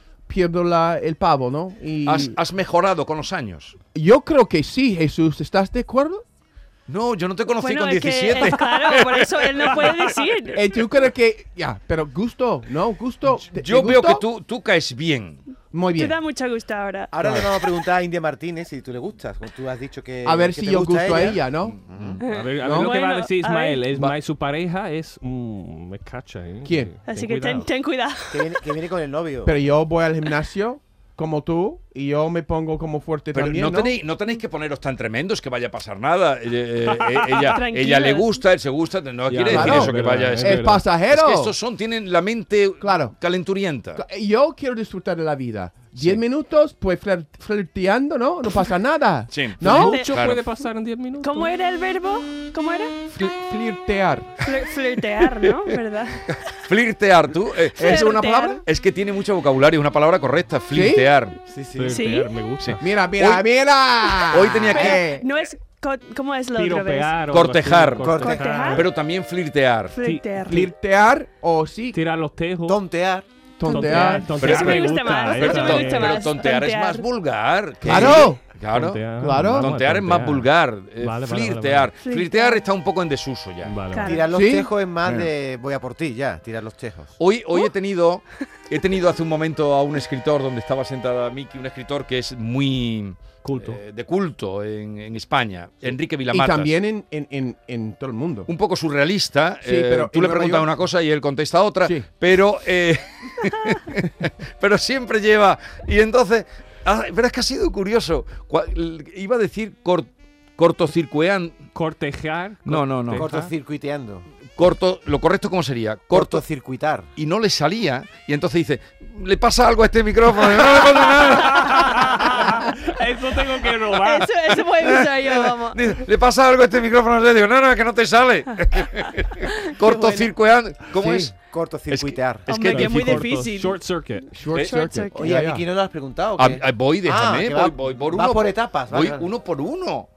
pierdo la, el pavo, ¿no? Y Has, has mejorado con los años. yo creo que sí, Jesús, ¿estás de acuerdo? No, yo no te conocí Bueno, con es que, 17. eh, claro, por eso él no puede decir. Eh, ¿Tú crees que, ya, pero gusto, ¿no? Gusto. ¿te- Yo te veo que gustó? tú, tú caes bien. Muy Te bien. da mucho gusto ahora. Ahora le vamos a preguntar a India Martínez si tú le gustas. como Tú has dicho que. A ver Eh, que si te yo gusta gusto a ella, ¿no? A ver, a ver No. lo que va a Bueno, decir a ver. Ismael. Ismael, su pareja es. mm, me cacha, ¿eh? ¿Quién? Así Ten que ten, cuidado. ten cuidado. Que viene, que viene con el novio. Pero yo voy al gimnasio como tú y yo me pongo como fuerte Pero también. no, Tenéis, no tenéis que poneros tan tremendos que vaya a pasar nada. Eh, eh, eh, ella, ella le Tranquilos. gusta, él se gusta. No Ya, quiere decir claro. eso que Es vaya. verdad, Es Es que, verdad. pasajero. es que estos son, tienen la mente Claro. calenturienta. Yo quiero disfrutar de la vida. Diez minutos, pues flir- flirteando, ¿no? No pasa nada. Sí. ¿No? Mucho Claro. puede pasar en 10 minutos. ¿Cómo era el verbo? ¿Cómo era? Fl- flirtear. Flir- flirtear, ¿no? ¿Verdad? Flirtear, tú. eh, ¿Es una Flirtear. palabra? es que tiene mucho vocabulario, una palabra correcta, flirtear. Sí, sí. Flirtear, Sí. me gusta. Mira, mira, Hoy- mira. hoy tenía que- Eh, No es. co- ¿Cómo es la otra vez? Tiropear. o Cortejar. algo así, Cortejar. Pero también flirtear. Flirtear. Flirtear o sí, Tirar los tejos. Tontear. tontear. Pero Eso me gusta más, esa eso me también. gusta pero más, tontear, es tontear. más vulgar. que- Claro. Claro. Tontear, Claro. vamos a Tontear es más vulgar. eh, Vale, vale, vale, flirtear. vale. Flirtear está un poco en desuso ya. Vale, vale. Claro. Tirar los Sí. tejos es más de. Voy a por ti, ya. Tirar los tejos. Hoy, hoy he tenido he tenido hace un momento a un escritor donde estaba sentada Miki, un escritor que es muy Culto. eh, de culto en, en España, Enrique Y Vilamatas. también en, en, en, en todo el mundo. un poco surrealista. Sí, eh, pero tú en le Nueva preguntas York- una cosa y él contesta otra, Sí. pero eh, pero siempre lleva y entonces ah, pero es que ha sido curioso. Cua- l- Iba a decir cor- cortocircuean Cortejar. No, no, no. cortejar. Cortocircuiteando. corto lo correcto cómo sería corto Cortocircuitar. y no le salía y entonces dice le pasa algo a este micrófono no le pasa nada Eso tengo que robar. Eso, eso puede usar yo, vamos. Dice, le pasa algo a este micrófono le digo no no es que no te sale cortocircueando cómo Sí, es Cortocircuitar. Es Hombre, que- que es muy Corto- difícil. Short circuit. Short Eh, circuit. circuit. Oye, Ya, a ya. Vicky no lo has preguntado. ¿o Ah, qué? ah, voy, déjame, Ah, que voy, va- voy por va uno. por etapas. vale, Voy vale. uno por uno.